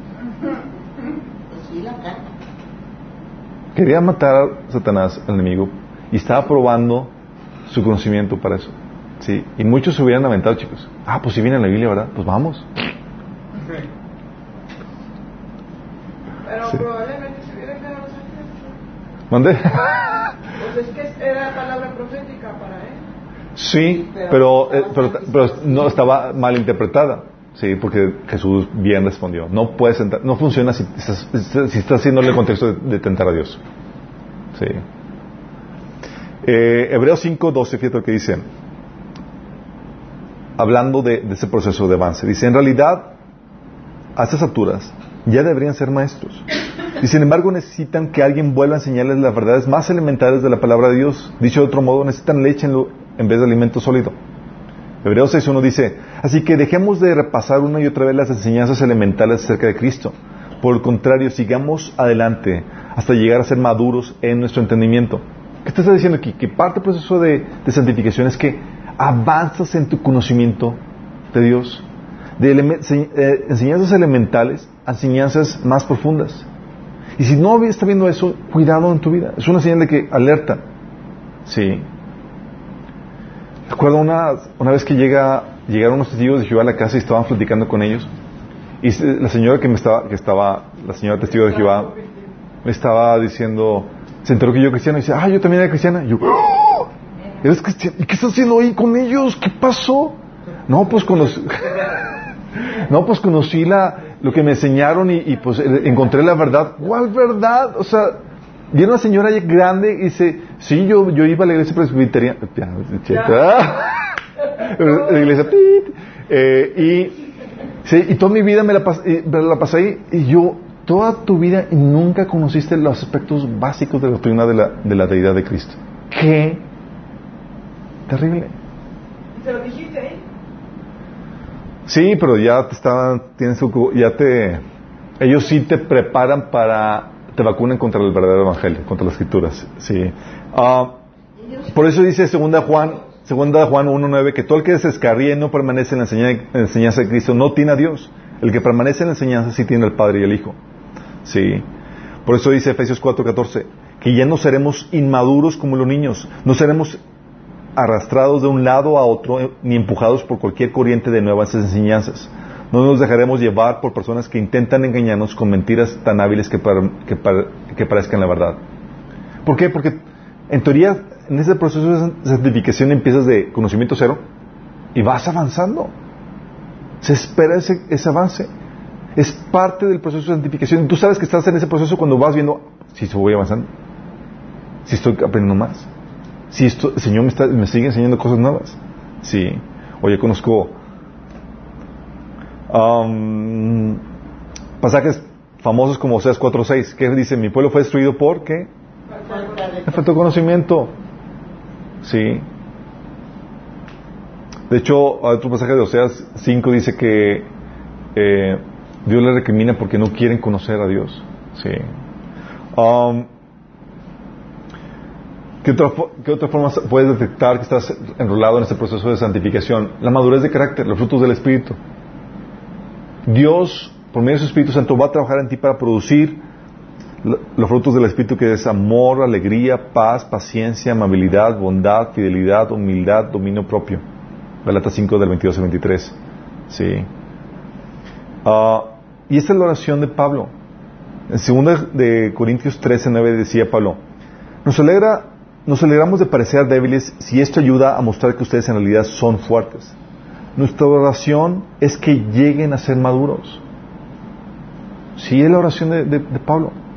Pues sí, la carne. Quería matar a Satanás, al enemigo, y estaba probando su conocimiento para eso. Sí, y muchos se hubieran aventado, chicos. Ah, pues si viene en la Biblia, ¿verdad? Pues vamos. Pero Sí. probablemente se hubiera quedado los ángeles. ¿Mande? Pues es que era palabra profética para él. Sí, pero, eh, pero, pero no estaba mal interpretada. Sí, porque Jesús bien respondió. No puedes entrar- no funciona si estás, si estás haciéndole el contexto de, tentar a Dios. Sí. Eh, Hebreos 5.12, fíjate lo que dice. Hablando de, de ese proceso de avance. Dice, en realidad, a estas alturas, ya deberían ser maestros. Y sin embargo necesitan que alguien vuelva a enseñarles las verdades más elementales de la palabra de Dios. Dicho de otro modo, necesitan leche en, lo- en vez de alimento sólido. Hebreos 6.1 dice, así que dejemos de repasar una y otra vez las enseñanzas elementales acerca de Cristo. Por el contrario, sigamos adelante hasta llegar a ser maduros en nuestro entendimiento. ¿Qué te está diciendo aquí? Que parte del proceso de, santificación es que avanzas en tu conocimiento de Dios, de eh, enseñanzas elementales a enseñanzas más profundas. Y si no estás viendo eso, cuidado en tu vida. Es una señal de que alerta. Sí. Recuerdo una, una vez que llega, llegaron unos testigos de Jehová a la casa y estaban platicando con ellos. Y la señora que me estaba, que estaba, la señora testigo de Jehová, me estaba diciendo, se enteró que yo cristiano y dice, ah, yo también era cristiana. Y yo, ¡Oh! ¿eres cristiano? ¿Y qué estás haciendo ahí con ellos? ¿Qué pasó? No, pues conocí, no, pues conocí la, lo que me enseñaron y, y, pues eh, encontré la verdad. ¿Cuál verdad? O sea, viene una señora grande y dice, sí, yo, yo iba a la iglesia presbiteriana. La iglesia. Eh, y, sí, y toda mi vida me la, pas- me la pasé ahí y yo, toda tu vida y nunca conociste los aspectos básicos de la doctrina de la, de la deidad de Cristo. ¡Qué terrible! Se lo dijiste, ¿eh? Sí, pero ya te estaban, tienes su, ya te, ellos sí te preparan para, te vacunan contra el verdadero evangelio, contra las escrituras, sí. Ah, por eso dice segunda Juan, segunda Juan 1.9, que todo el que se descarría y no permanece en la enseñanza, en la enseñanza de Cristo no tiene a Dios. El que permanece en la enseñanza sí tiene al Padre y al Hijo. Sí. Por eso dice Efesios 4.14, que ya no seremos inmaduros como los niños, no seremos arrastrados de un lado a otro ni empujados por cualquier corriente de nuevas enseñanzas. No nos dejaremos llevar por personas que intentan engañarnos con mentiras tan hábiles que, que par- que parezcan la verdad. ¿Por qué? Porque en teoría en ese proceso de santificación empiezas de conocimiento cero y vas avanzando. Se espera ese, ese avance. Es parte del proceso de santificación. Tú sabes que estás en ese proceso cuando vas viendo si voy avanzando, si estoy aprendiendo más si el Señor me, está, me sigue enseñando cosas nuevas. Sí. Oye, conozco um, pasajes famosos como Oseas 4.6, que dice, mi pueblo fue destruido por, ¿qué? Falta de Me faltó conocimiento. Sí. De hecho, otro pasaje de Oseas 5 dice que eh, Dios le recrimina porque no quieren conocer a Dios. Sí. Um, ¿Qué otra, qué otra forma puedes detectar que estás enrolado en este proceso de santificación? La madurez de carácter, los frutos del Espíritu. Dios, por medio de su Espíritu Santo, va a trabajar en ti para producir lo- los frutos del Espíritu que es amor, alegría, paz, paciencia, amabilidad, bondad, fidelidad, humildad, dominio propio. Galatas 5 del 22 al 23. Sí. Ah, y esta es la oración de Pablo. En 2 de Corintios 13, 9 decía Pablo, nos alegra, nos alegramos de parecer débiles si esto ayuda a mostrar que ustedes en realidad son fuertes. Nuestra oración es que lleguen a ser maduros. Sí, es la oración de, de- Pablo.